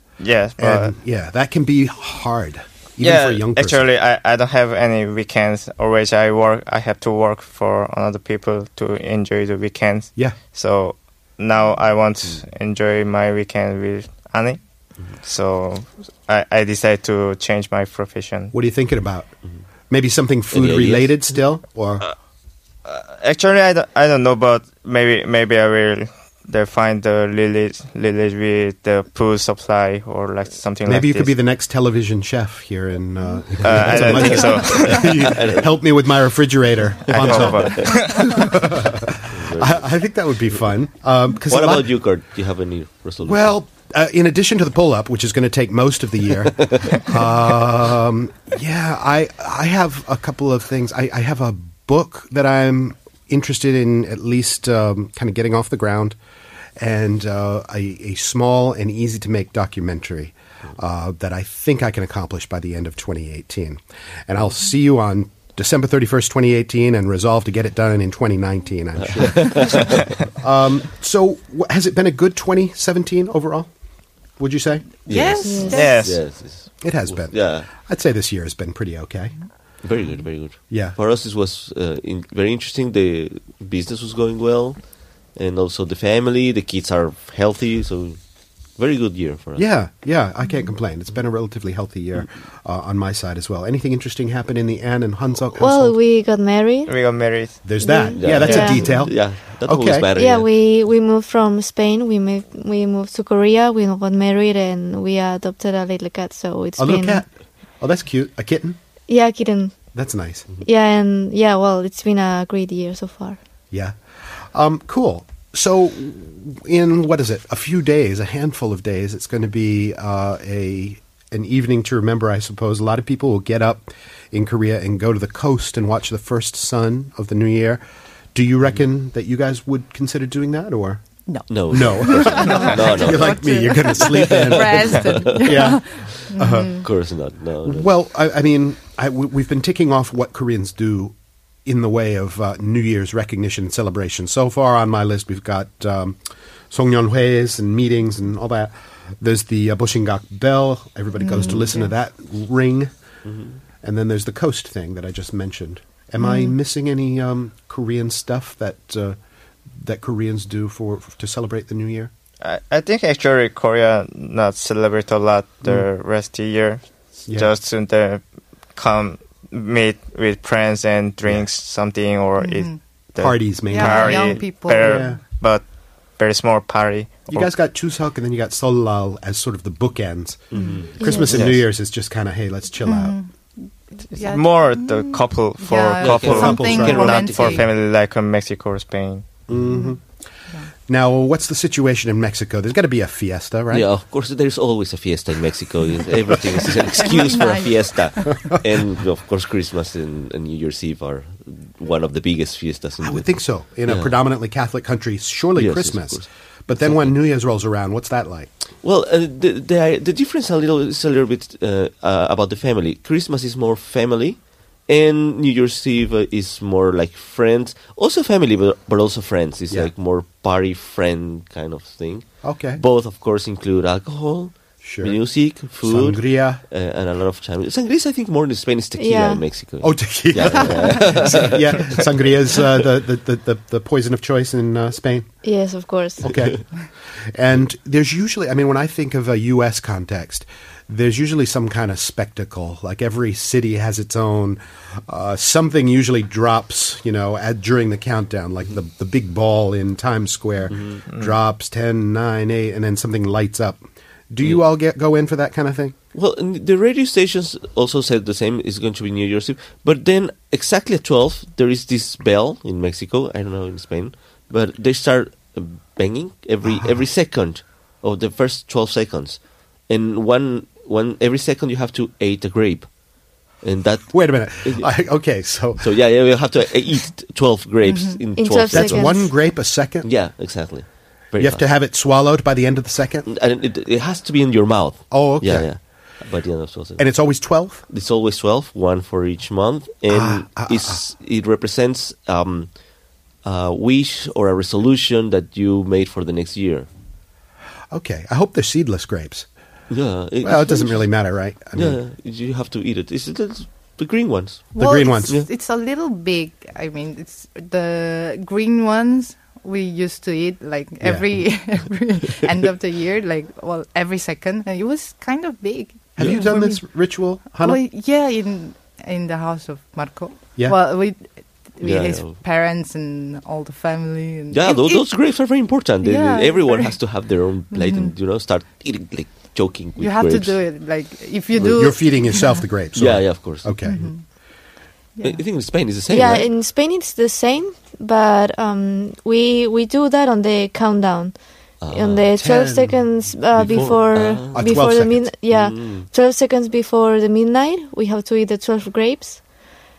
Yes, but and yeah, that can be hard, even uh, yeah, for a young person. actually, I I don't have any weekends. Always I work. I have to work for another people to enjoy the weekends. yeah. So now I want Mm. to enjoy my weekend with Annie. So I I decide to change my profession. What are you thinking about? Mm-hmm. Maybe something food ideas? related still, or Uh, Actually, I don't, I don't know, but maybe maybe I will they find the release release with the food supply or like something like maybe you could be this. the next television chef here in. Uh, Uh, I don't think so. Help me with my refrigerator. I Hanzo. don't know, but- I, I think that would be fun. Um, 'cause what a lot- about you, Kurt? Do you have any resolution? Well, uh, in addition to the pull up, which is going to take most of the year, um, yeah, I I have a couple of things. I, I have a book that I'm interested in, at least um, kind of getting off the ground, and uh, a, a small and easy to make documentary. Uh, that I think I can accomplish by the end of 2018. And I'll see you on December 31st, 2018, and resolve to get it done in 2019, I'm sure. So, wh- has it been a good 2017 overall? Would you say Yes. Yes. yes. yes, yes. it has been? Yeah. I'd say this year has been pretty okay. Very good, very good. Yeah. For us, it was uh, in, very interesting. The business was going well, and also the family, the kids are healthy, so very good year for us. Yeah, yeah, I can't complain. It's been a relatively healthy year uh, on my side as well. Anything interesting happen in the Anne and Hanzok household? Well, we got married. we got married. There's that. Yeah, Yeah. that's Yeah. a detail. Yeah, that Okay. always matters. Yeah, we we moved from Spain. We moved we moved to Korea. We got married, and we adopted a little cat. So a it's little been cat. Oh, that's cute. A kitten. yeah kitten. That's nice. Yeah, and yeah, well, it's been a great year so far. Yeah. Um, cool. So, in what is it? A few days, a handful of days. It's going to be uh, a an evening to remember, I suppose. A lot of people will get up in Korea and go to the coast and watch the first sun of the new year. Do you reckon that you guys would consider doing that, or No. No, no? no, no. you're like me. You're going to sleep in. Rest. Yeah. Mm. of course not. No, no. Well, I, I mean, I, we, we've been ticking off what Koreans do in the way of uh, New Year's recognition and celebration. So far on my list, we've got um, Songnyeonhues and meetings and all that. There's the uh, Boshingak bell. Everybody goes to listen to that ring. And then there's the coast thing that I just mentioned. Am I missing any um, Korean stuff that uh, that Koreans do for to celebrate the New Year? I, I think actually Korea not celebrate a lot the rest of the year. Mm. Yeah. Just to the come meet with friends and drinks something or eat the Parties, mainly. Mm-hmm. Yeah. party. young people. very- Yeah. But very small party. You Or- guys got Chuseok and then you got Solal as sort of the bookends. Christmas and Yes. New Year's is just kind of, hey, let's chill out. Yeah. Mm. more the couple for Yeah, couple, something Right. not romantic. for family like in Mexico or Spain. Now, what's the situation in Mexico? There's got to be a fiesta, right? Yeah, of course, there's always a fiesta in Mexico. Everything is an excuse for a Nice. fiesta. And of course, Christmas and, and New Year's Eve are one of the biggest fiestas in I the would think so. In a Yeah. predominantly Catholic country, surely Yes, yes, of Christmas. course. but then when New Year's rolls around, what's that like? Well, uh, the, the the difference a little is a little bit uh, uh, about the family. Christmas is more family, and New Year's Eve uh, is more like friends, also family, but, but also friends. It's Yeah. like more party friend kind of thing. Okay. Both, of course, include alcohol, Sure. music, food, Sangria. uh, and a lot of time. Sangria, is, I think, more in Spain is tequila Yeah. in Mexico. Oh, tequila. Yeah, Yeah, yeah, yeah. sangria is uh, the, the, the, the, the poison of choice in uh, Spain. Yes, of course. Okay. and there's usually, I mean, when I think of a U.S. context, there's usually some kind of spectacle. Like every city has its own. Uh, something usually drops, you know, at, during the countdown, like the, the big ball in Times Square Mm-hmm. drops 10, 9, 8, and then something lights up. Do Mm. you all get go in for that kind of thing? Well, n- the radio stations also said the same. It's going to be New Year's Eve, but then exactly at twelve there is this bell in Mexico. I don't know in Spain, but they start uh, banging every Ah. every second of the first twelve seconds, and one one every second you have to eat a grape, and that Wait a minute. It- I, okay, so so yeah yeah you have to uh, eat twelve grapes Mm-hmm. in, In 12 twelve that's seconds. seconds. one grape a second? Yeah, exactly. Very You have to fast. have it swallowed by the end of the second? and it, it has to be in your mouth. Oh, okay. Yeah, yeah. By the end of 12 seconds. And it's always 12? it's always 12 one for each month and ah, it's, it represents um, a wish or a resolution that you made for the next year Okay. I hope they're seedless grapes. yeah Well, it doesn't really matter, right? I mean, yeah you have to eat it it's, it's the green ones Well, green it's- ones. It's a little big. I mean, it's the green ones we used to eat like every every end of the year, like well every second, and it was kind of big. Have you for done me. this ritual, Hannah? Well, yeah, in in the house of Marco. Yeah. Well, we. With Yeah, his yeah. parents and all the family, and yeah it- those, it- those grapes are very important They- Yeah, everyone very- Mm-hmm. has to have their own plate and you know start eating like joking with you have grapes. to do it. Mm-hmm. Like if you do, You're feeding yourself the grapes. yeah or- yeah of course Okay. I I think in Spain it's the same Yeah, right? in Spain it's the same, but um, we we do that on the countdown, on the 10 twelve seconds uh, before- Ah, 12 before before the seconds. mid yeah Mm. twelve seconds before the midnight we have to eat the twelve grapes,